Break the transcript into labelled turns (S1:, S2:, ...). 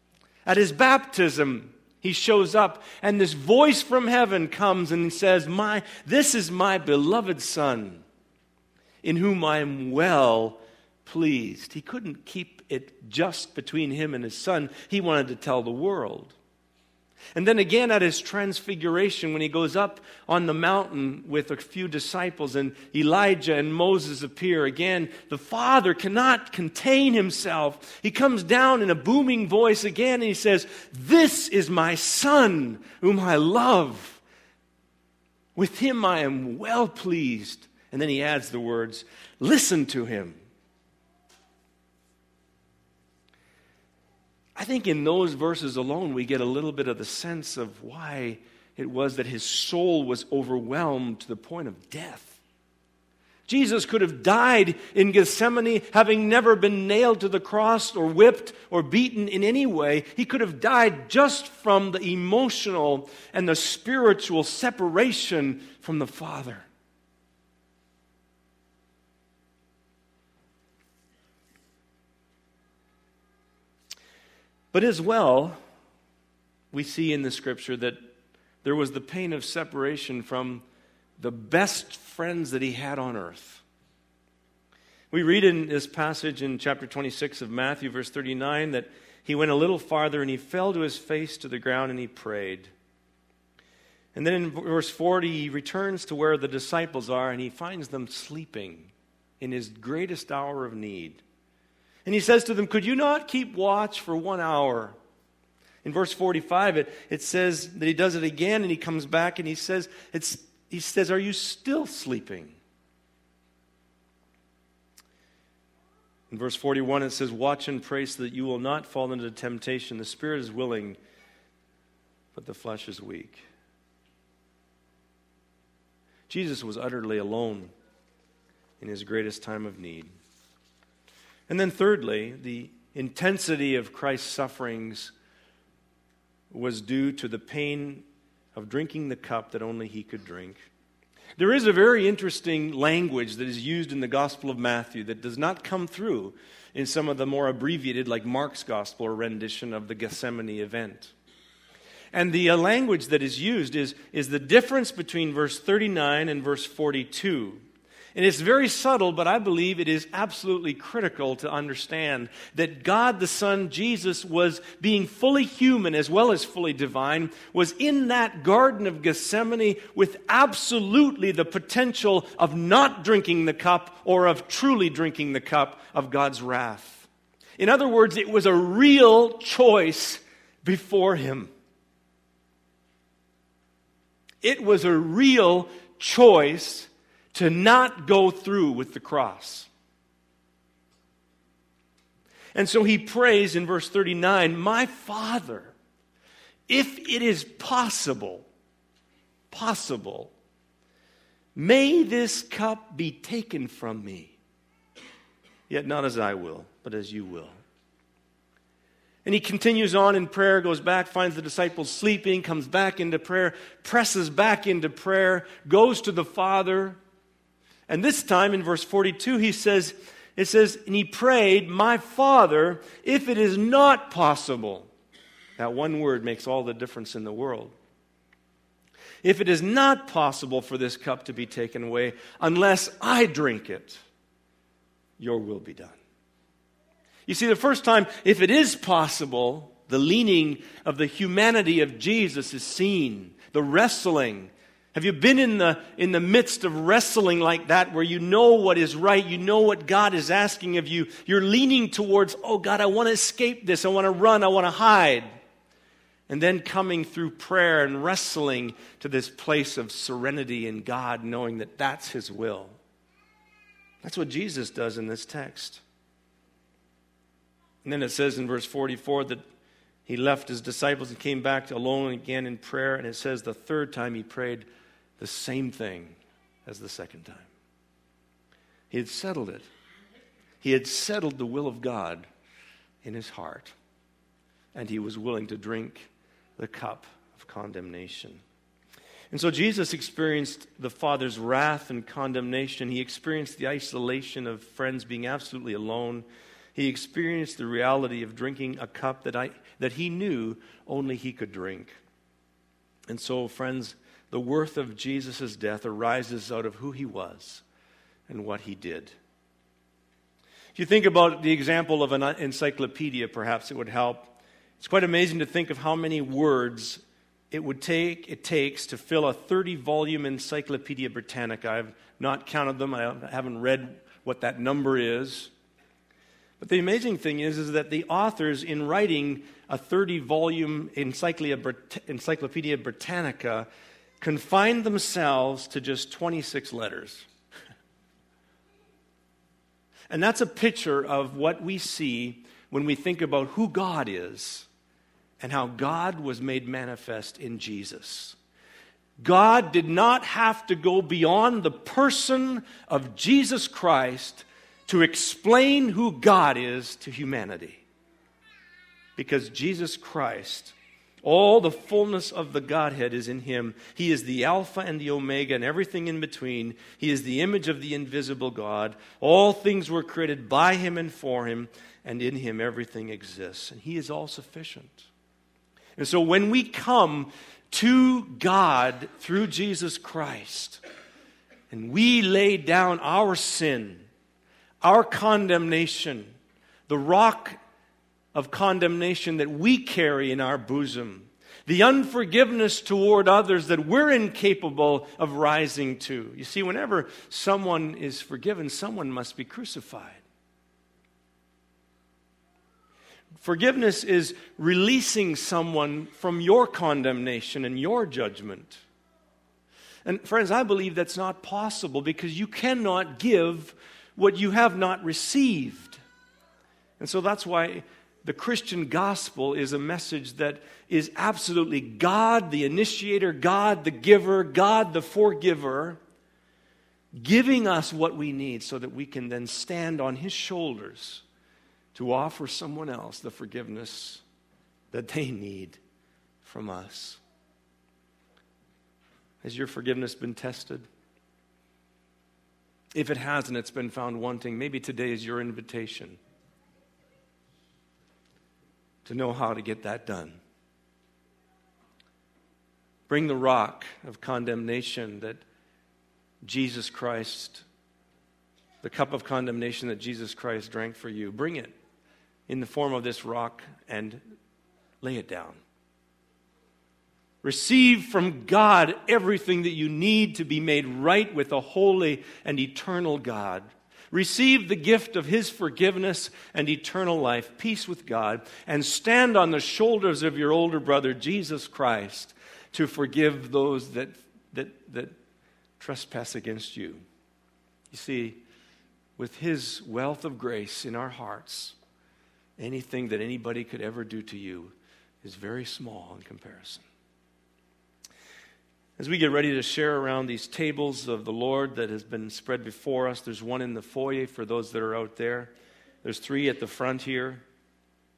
S1: At his baptism, he shows up, and this voice from heaven comes and says, my, This is my beloved Son, in whom I am well pleased. He couldn't keep it just between him and his son, he wanted to tell the world. And then again at his transfiguration, when he goes up on the mountain with a few disciples and Elijah and Moses appear, again, the Father cannot contain himself. He comes down in a booming voice again and he says, This is my Son, whom I love. With him I am well pleased. And then he adds the words, Listen to him. I think in those verses alone, we get a little bit of the sense of why it was that his soul was overwhelmed to the point of death. Jesus could have died in Gethsemane having never been nailed to the cross or whipped or beaten in any way. He could have died just from the emotional and the spiritual separation from the Father. But as well, we see in the scripture that there was the pain of separation from the best friends that he had on earth. We read in this passage in chapter 26 of Matthew, verse 39, that he went a little farther and he fell to his face to the ground and he prayed. And then in verse 40, he returns to where the disciples are and he finds them sleeping in his greatest hour of need. And he says to them, Could you not keep watch for one hour? In verse 45, it, it says that he does it again and he comes back and he says, it's, he says, Are you still sleeping? In verse 41, it says, Watch and pray so that you will not fall into temptation. The spirit is willing, but the flesh is weak. Jesus was utterly alone in his greatest time of need. And then, thirdly, the intensity of Christ's sufferings was due to the pain of drinking the cup that only he could drink. There is a very interesting language that is used in the Gospel of Matthew that does not come through in some of the more abbreviated, like Mark's Gospel or rendition of the Gethsemane event. And the uh, language that is used is, is the difference between verse 39 and verse 42. And it's very subtle, but I believe it is absolutely critical to understand that God the Son, Jesus, was being fully human as well as fully divine, was in that Garden of Gethsemane with absolutely the potential of not drinking the cup or of truly drinking the cup of God's wrath. In other words, it was a real choice before him. It was a real choice to not go through with the cross. And so he prays in verse 39 My Father, if it is possible, possible, may this cup be taken from me. Yet not as I will, but as you will. And he continues on in prayer, goes back, finds the disciples sleeping, comes back into prayer, presses back into prayer, goes to the Father, and this time in verse 42, he says, it says, and he prayed, My Father, if it is not possible. That one word makes all the difference in the world. If it is not possible for this cup to be taken away unless I drink it, your will be done. You see, the first time, if it is possible, the leaning of the humanity of Jesus is seen, the wrestling Have you been in the, in the midst of wrestling like that where you know what is right? You know what God is asking of you? You're leaning towards, oh God, I want to escape this. I want to run. I want to hide. And then coming through prayer and wrestling to this place of serenity in God, knowing that that's His will. That's what Jesus does in this text. And then it says in verse 44 that he left his disciples and came back alone again in prayer. And it says the third time he prayed, the same thing as the second time. He had settled it. He had settled the will of God in his heart, and he was willing to drink the cup of condemnation. And so Jesus experienced the Father's wrath and condemnation. He experienced the isolation of friends being absolutely alone. He experienced the reality of drinking a cup that, I, that he knew only he could drink. And so, friends, the worth of Jesus' death arises out of who he was and what he did. If you think about the example of an encyclopedia, perhaps it would help. It's quite amazing to think of how many words it would take it takes to fill a 30 volume encyclopedia britannica i've not counted them i haven't read what that number is but the amazing thing is, is that the authors in writing a 30 volume encyclopedia britannica confined themselves to just 26 letters. and that's a picture of what we see when we think about who God is and how God was made manifest in Jesus. God did not have to go beyond the person of Jesus Christ to explain who God is to humanity. Because Jesus Christ all the fullness of the Godhead is in him. He is the Alpha and the Omega and everything in between. He is the image of the invisible God. All things were created by him and for him, and in him everything exists. And he is all sufficient. And so when we come to God through Jesus Christ, and we lay down our sin, our condemnation, the rock of condemnation that we carry in our bosom, the unforgiveness toward others that we're incapable of rising to. You see, whenever someone is forgiven, someone must be crucified. Forgiveness is releasing someone from your condemnation and your judgment. And friends, I believe that's not possible because you cannot give what you have not received. And so that's why the Christian gospel is a message that is absolutely God, the initiator, God, the giver, God, the forgiver, giving us what we need so that we can then stand on his shoulders to offer someone else the forgiveness that they need from us. Has your forgiveness been tested? If it hasn't, it's been found wanting. Maybe today is your invitation to know how to get that done. Bring the rock of condemnation that Jesus Christ, the cup of condemnation that Jesus Christ drank for you, bring it in the form of this rock and lay it down. Receive from God everything that you need to be made right with a holy and eternal God. Receive the gift of His forgiveness and eternal life, peace with God, and stand on the shoulders of your older brother, Jesus Christ, to forgive those that, that, that trespass against you. You see, with His wealth of grace in our hearts, anything that anybody could ever do to you is very small in comparison. As we get ready to share around these tables of the Lord that has been spread before us, there's one in the foyer for those that are out there. There's three at the front here.